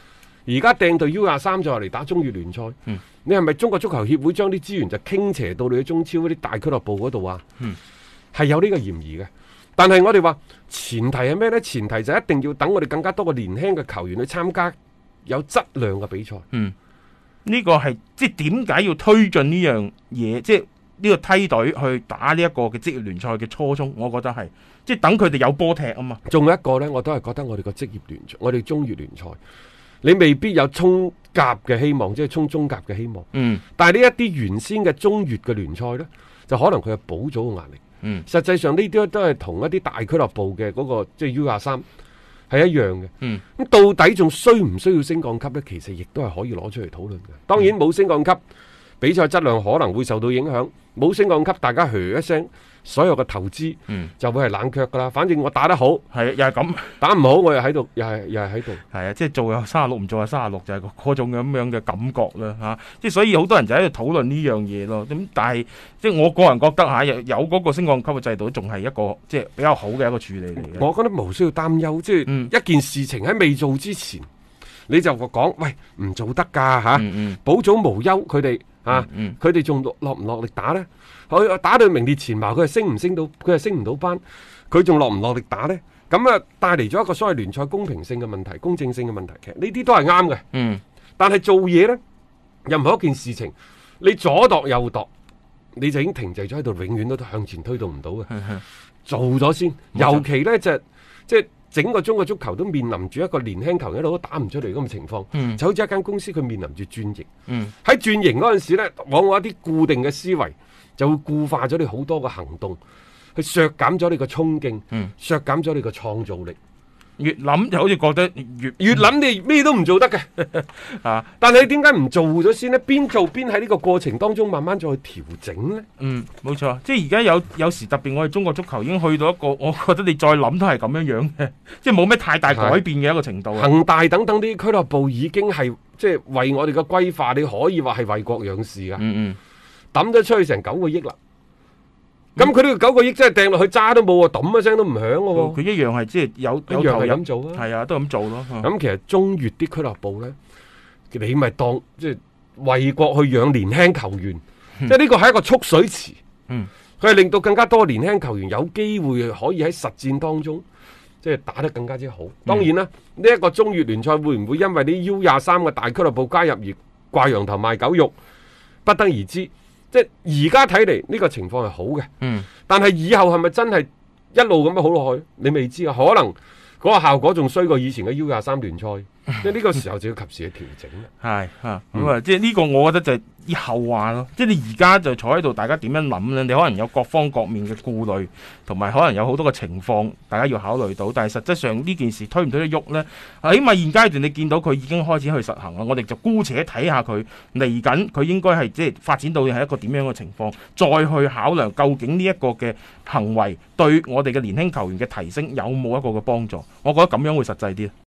而家掟隊 U 廿三就嚟打中乙聯賽？嗯你係咪中國足球協會將啲資源就傾斜到你去中超嗰啲大俱樂部嗰度啊？嗯係有呢個嫌疑嘅。但係我哋話前提係咩呢？前提就一定要等我哋更加多嘅年輕嘅球員去參加有質量嘅比賽。呢個係即係點解要推進呢樣嘢？即係呢個梯隊去打呢一個嘅職業聯賽嘅初衷，我覺得係即係等佢哋有波踢啊嘛。仲有一個呢，我都係覺得我哋個職業聯賽，我哋中乙聯賽，你未必有衝甲嘅希望，即係衝中甲嘅希望。嗯但係呢一啲原先嘅中乙嘅聯賽呢，就可能佢有補組嘅壓力。嗯實際上呢啲都係同一啲大俱樂部嘅嗰、個即係 U 廿三係一樣嘅。嗯咁到底仲需唔需要升降級呢？其實亦都係可以攞出嚟討論嘅。當嗯然冇升降級，比賽質量可能會受到影響。冇升降級，大家嘘一聲，所有嘅投資嗯，就會係冷卻㗎啦。反正我打得好，係又係咁。打唔好我又喺度，又係又係喺度。係啊，即係做有三十六，唔做有三十六，就係嗰種咁樣嘅感覺啦嚇。即係所以好多人就喺度討論呢樣嘢咯。咁但係即係我個人覺得嚇，有有嗰個升降級嘅制度，仲係一個即係比較好嘅一個處理嚟嘅。我覺得無需要擔憂，即嗯係一件事情喺未做之前，你就講喂唔做得㗎嚇，嗯嗯保組無憂佢哋嚇嗯，佢哋仲落落唔落力打呢？佢啊打到名列前茅，佢係升唔升到，佢係升唔到班，佢仲落唔落力打呢？咁啊，帶嚟咗一個所謂聯賽公平性嘅問題、公正性嘅問題，其實呢啲都係啱嘅。嗯，但係做嘢呢，任何一件事情，你左度右度，你就已經停滯咗喺度，永遠都向前推動唔到嘅。做咗先，嗯冇錯尤其呢，就即係整個中國足球都面臨住一個年輕球員一路都打唔出嚟咁嘅情況，嗯就好似一間公司佢面臨住轉型。嗯喺轉型嗰陣時咧，往往一啲固定嘅思維就會固化咗你好多嘅行動，去削減咗你個衝勁，嗯削減咗你個創造力。嗯越諗就好似覺得越越諗你咩都唔做得嘅，啊，但係你點解唔做咗先呢？邊做邊喺呢個過程當中慢慢再去調整呢？嗯，冇錯，即係而家有有時特別，我哋中國足球已經去到一個， 我覺得你再諗都係咁樣樣嘅，即係冇咩太大改變嘅一個程度啊。恒大等等啲俱樂部已經係即係為我哋嘅規劃，你可以話係為國養士噶，嗯抌咗出去成九個億啦。咁佢呢個九個億真係掟落去渣都冇啊，抌一聲都唔響嗯，嘅佢喎。一樣係即係有有一樣投係入咁，做啊。係啊，都咁做咯。啊咁其實中越啲俱樂部呢，你咪當即係為國去養年輕球員，即係呢個係一個蓄水池。嗯佢係令到更加多年輕球員有機會可以喺實戰當中。即係打得更加之好。當然啦，呢、一個中越聯賽會唔會因為啲 U 廿三嘅大俱樂部加入而掛羊頭賣狗肉，不得而知。即係而家睇嚟呢個情況係好嘅，嗯，但係以後係咪真係一路咁樣好落去？你未知啊，可能嗰個效果仲衰過以前嘅 U 廿三聯賽。即係呢個時候就要及時去調整啦。係啊，咁啊，即係呢個我覺得就係以後話咯，即係你而家就坐喺度，大家點樣諗咧？你可能有各方各面嘅顧慮，同埋可能有好多嘅情況，大家要考慮到。但係實質上呢件事推唔推得喐呢？起碼現階段你見到佢已經開始去實行啦，我哋就姑且睇下佢嚟緊，佢應該係即係發展到係一個點樣嘅情況，再去考量究竟呢一個嘅行為對我哋嘅年輕球員嘅提升有冇一個嘅幫助？我覺得咁樣會實際啲。